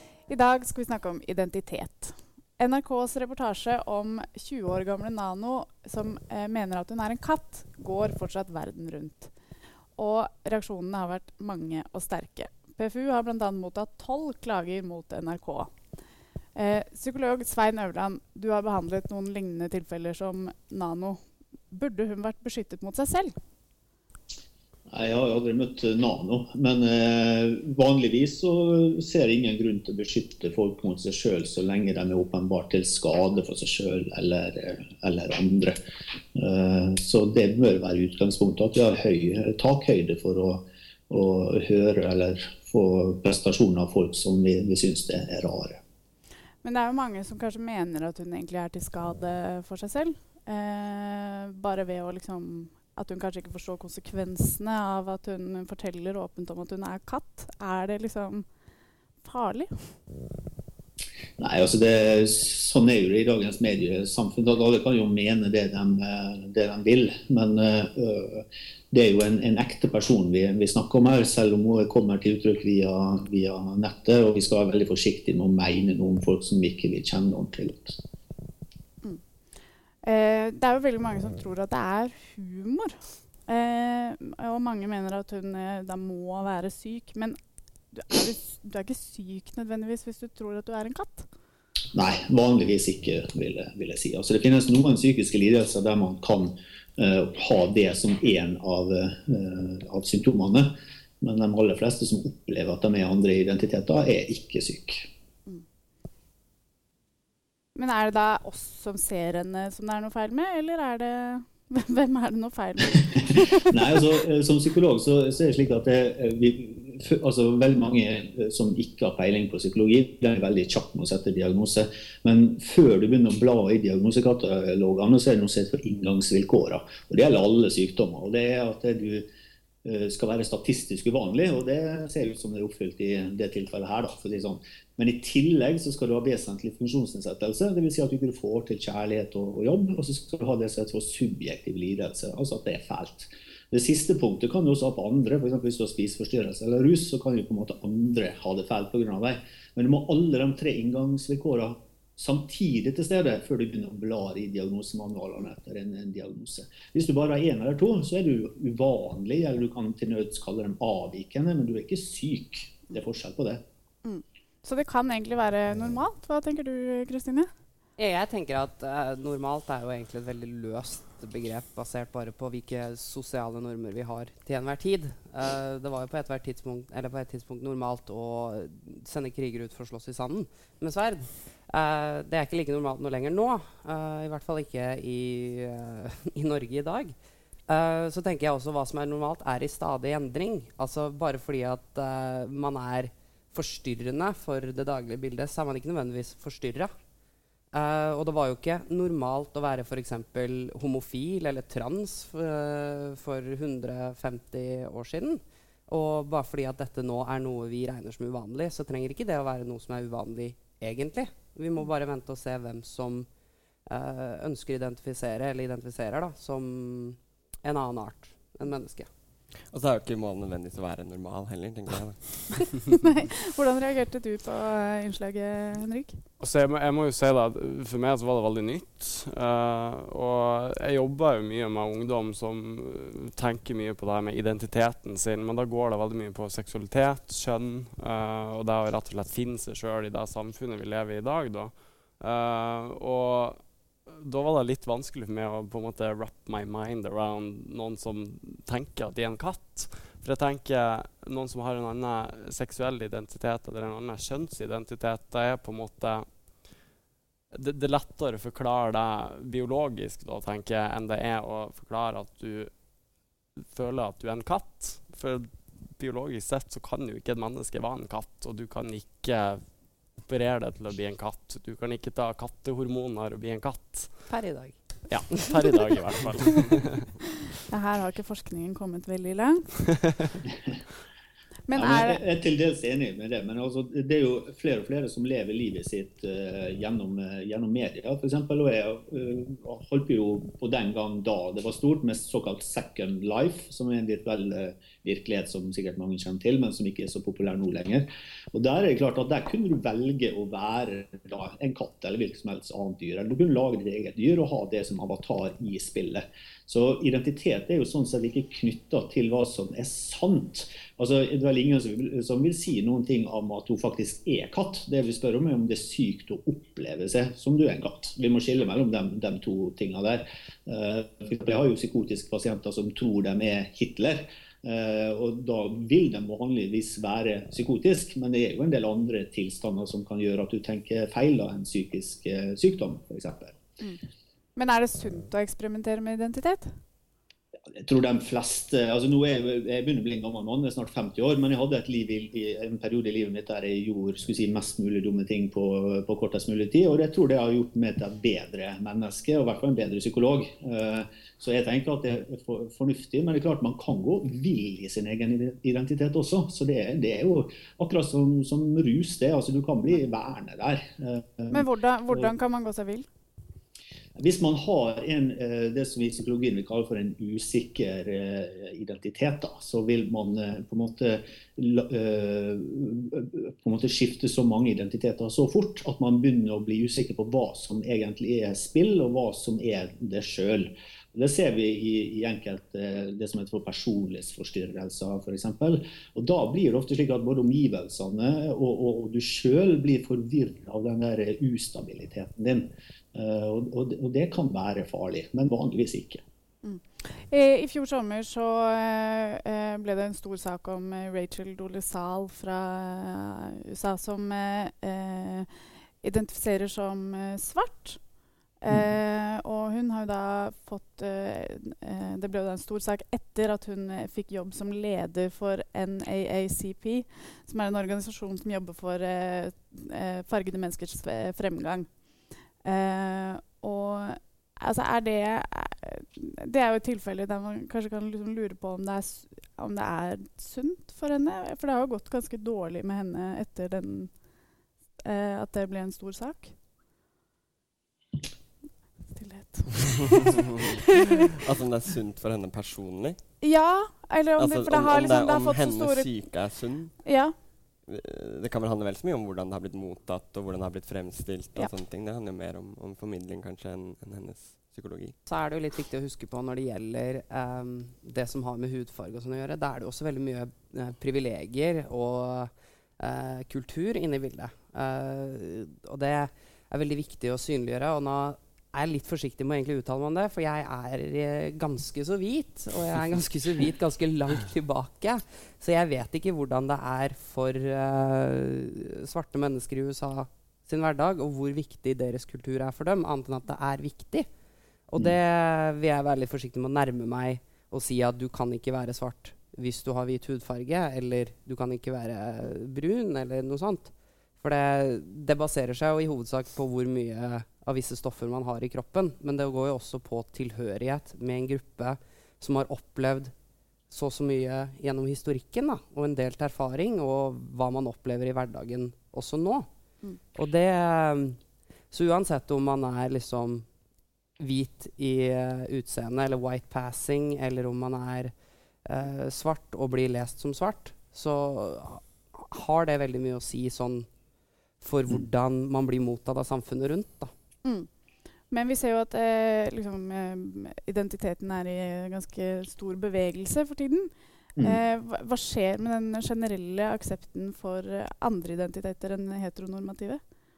I dag skal vi snakke om identitet. NRKs reportasje om 20 år gamle Nano som eh, mener at hun er en katt, går fortsatt verden rundt. Og reaksjonene har vært mange og sterke. PFU har bl.a. mottatt tolv klager mot NRK. Eh, psykolog Svein Øverland, du har behandlet noen lignende tilfeller som Nano. Burde hun vært beskyttet mot seg selv? Jeg har aldri møtt Nano, men eh, vanligvis så ser jeg ingen grunn til å beskytte folk mot seg sjøl så lenge de er åpenbart til skade for seg sjøl eller, eller, andre. Eh, så det bør være utgangspunktet at vi har høy takhøyde for å, å, høre eller få prestasjoner av folk som vi, vi syns er rare. Men det er jo mange som kanskje mener at hun egentlig er til skade for seg selv. Eh, bare ved å liksom at hun kanskje ikke forstår konsekvensene av at hun forteller åpent om at hun er katt. Er det liksom farlig? Nei, altså det, Sånn er jo det i dagens mediesamfunn. at Alle kan jo mene det de, det de vil. Men uh, det er jo en, en ekte person vi, vi, snakker om her, selv om hun kommer til uttrykk via, via, nettet. Og vi skal være veldig forsiktige med å mene noe om folk som vi ikke vil kjenne ordentlig godt. Eh, det er jo veldig mange som tror at det er humor. Eh, og mange mener at hun eh, da må være syk. Men du er, du er, ikke syk nødvendigvis hvis du tror at du er en katt? Nei, vanligvis ikke, vil vil jeg si. Altså, det finnes noen psykiske lidelser der man kan uh, ha det som en av, uh, av, symptomene. Men de aller fleste som opplever at de er andre identiteter, er ikke syke. Men er det da oss som ser henne som det er noe feil med, eller er det hvem er det noe feil med? Nei, altså, eh, Som psykolog så, så, er det slik at det, eh, vi, altså, veldig mange eh, som ikke har peiling på psykologi, de er veldig kjappe med å sette diagnose. Men før du begynner å bla i diagnosekatalogene, så er det noe som heter inngangsvilkårene. Det gjelder alle sykdommer. og det er at du skal være statistisk uvanlig, og det ser ut som det er oppfylt i det tilfellet her. Da, det sånn. Men i tillegg så skal du ha vesentlig funksjonsnedsettelse. Dvs. Si at du ikke får til kjærlighet og, og, jobb. Og så skal du ha det som heter subjektiv lidelse. Altså at det er fælt. Det siste punktet kan du også ha på andre. For hvis du har spiseforstyrrelse eller rus, så kan jo på en måte andre ha det fælt pga. deg. Men du må alle de tre inngangsvilkårene samtidig til stede før du begynner å bla i diagnosemanualene etter en, en, diagnose. Hvis du bare har én eller to, så er du uvanlig, eller du kan til nøds kalle dem avvikende, men du er ikke syk. Det er forskjell på det. Mm. Så det kan egentlig være normalt. Hva tenker du, Kristine? Jeg tenker at uh, normalt er jo egentlig et veldig løst begrep basert bare på hvilke sosiale normer vi har til enhver tid. Uh, det var jo på et, tidspunkt, på et tidspunkt normalt å sende krigere ut for å slåss i sanden med sverd. Uh, det er ikke like normalt noe lenger nå. I hvert fall ikke i, i Norge i dag. så tenker jeg også hva som er normalt, er i stadig endring. Altså Bare fordi at man er forstyrrende for det daglige bildet, så er man ikke nødvendigvis forstyrra. Uh, og det var jo ikke normalt å være f.eks. homofil eller trans uh, for 150 år siden. Og bare fordi at dette nå er noe vi regner som uvanlig, så trenger ikke det å være noe som er uvanlig egentlig. Vi må bare vente og se hvem som uh, ønsker å identifisere eller identifiserer da, som en annen art enn menneske. Og så er jo ikke målet nødvendigvis å være normal heller, tenker jeg. Nei. Hvordan reagerte du på uh, innslaget, Henrik? Altså, jeg, må, jeg, må, jo si da, For meg så var det veldig nytt. Uh, og jeg jobber jo mye med ungdom som tenker mye på det her med identiteten sin, men da går det veldig mye på seksualitet, kjønn, uh, og det å rett og slett finne seg sjøl i det samfunnet vi lever i i dag. da. og da var det litt vanskelig for meg å på en måte wrap my mind around noen som tenker at de er en katt. For jeg tenker noen som har en annen seksuell identitet eller en annen kjønnsidentitet, det er på en måte det, det, er lettere å forklare det biologisk da, tenker jeg, enn det er å forklare at du føler at du er en katt. For biologisk sett så kan jo ikke et menneske være en katt, og du kan ikke operere deg til å bli en katt. Du kan ikke ta kattehormoner og bli en katt. Per i dag. Ja, per i dag i hvert fall. her har ikke forskningen kommet veldig langt. Men ja, jeg er til dels enig med det. Men altså, det er jo flere og flere som lever livet sitt uh, gjennom, uh, gjennom media, f.eks. Og jeg uh, holdt jo på den gang da det var stort, med såkalt Second Life, som er en litt vel virkelighet som sikkert mange kjenner til, men som ikke er så populær nå lenger. Og Der er det klart at der kunne du velge å være da, en katt eller hvilket som helst annet dyr. Eller du kunne lage ditt eget dyr og ha det som avatar i spillet. Så identitet er jo sånn sett ikke knytta til hva som er sant. Altså, det er vel ingen som vil, som vil, si noen ting om at hun faktisk er katt. Det vi spør om, er om det er sykt å oppleve seg som du er en katt. Vi må skille mellom de, to tingene der. Uh, jeg har jo psykotiske pasienter som tror de er Hitler. Uh, og Da vil den vanligvis være psykotisk, men det er jo en del andre tilstander som kan gjøre at du tenker feil av en psykisk uh, sykdom, f.eks. Mm. Men er det sunt å eksperimentere med identitet? Jeg tror de fleste altså nå er Jeg, jeg begynner å bli en gammel mann, jeg er snart 50 år, men jeg hadde i, en periode i livet mitt der jeg gjorde si, mest mulig dumme ting på, på, kortest mulig tid. Og jeg tror det har gjort meg til et bedre menneske, og i hvert fall en bedre psykolog. Uh, så jeg tenker at det er fornuftig. Men det er klart man kan gå vill i sin egen identitet også. Så det, det er jo akkurat som, som rus, det. Altså du kan bli værende der. Uh, men hvordan, hvordan kan man gå seg vill? Hvis man har en, eh, det som vi i psykologien vil kalle for en usikker eh, identitet, da, så vil man eh, på en, måte, på en måte skifte så mange identiteter så fort at man begynner å bli usikker på hva som egentlig er spill, og hva som er det sjøl. Det ser vi i, i enkelte det som heter for personlighetsforstyrrelser f.eks. Og da blir det ofte slik at både omgivelsene og, og, og du sjøl blir forvirra av den der ustabiliteten din. Uh, og, det kan være farlig, men vanligvis ikke. Mm. I, fjor sommer så uh, ble det en stor sak om Rachel Dolezal fra USA som identifiserer som svart. Eh, og hun har jo da fått eh, eh, Det ble jo da en stor sak etter at hun eh, fikk jobb som leder for NAACP, som er en organisasjon som jobber for eh, eh, fargede menneskers fremgang. Og altså er det Det er jo et tilfelle der man kanskje kan liksom lure på om det, er, om det er sunt for henne. For det har jo gått ganske dårlig med henne etter den, at det ble en stor sak stillhet. altså om det er sunt for henne personlig? Ja. Eller om, altså, det, for det har om, liksom, det, om hennes store... syke er sunn? Ja. Det kan vel handle vel så mye om hvordan det har blitt mottatt, og hvordan det har blitt fremstilt. og ja. sånne ting. Det handler mer om, om formidling kanskje enn en hennes psykologi. Så er det jo litt viktig å huske på når det gjelder um, det som har med hudfarge og sånn å gjøre, da er det også veldig mye uh, privilegier og uh, kultur inne i bildet. Uh, og det er veldig viktig å synliggjøre. og nå er litt forsiktig med å uttale meg om det, for jeg er eh, ganske så hvit. Og jeg er ganske så hvit ganske langt tilbake. Så jeg vet ikke hvordan det er for uh, svarte mennesker i USA sin hverdag, og hvor viktig deres kultur er for dem, annet enn at det er viktig. Og det vil jeg være litt forsiktig med å nærme meg og si at du kan ikke være svart hvis du har hvit hudfarge, eller du kan ikke være brun, eller noe sånt. For det, det baserer seg jo i hovedsak på hvor mye av visse stoffer man har i kroppen. Men det går jo også på tilhørighet med en gruppe som har opplevd så og så mye gjennom historikken da, og en delt erfaring, og hva man opplever i hverdagen også nå. Mm. Og det Så uansett om man er liksom hvit i uh, utseende eller white passing, eller om man er uh, svart og blir lest som svart, så har det veldig mye å si sånn for mm. hvordan man blir mottatt av samfunnet rundt. da. Mm. Men vi ser jo at eh, liksom, eh, identiteten er i ganske stor bevegelse for tiden. Mm. Eh, hva, hva, skjer med den generelle aksepten for eh, andre identiteter enn heteronormative?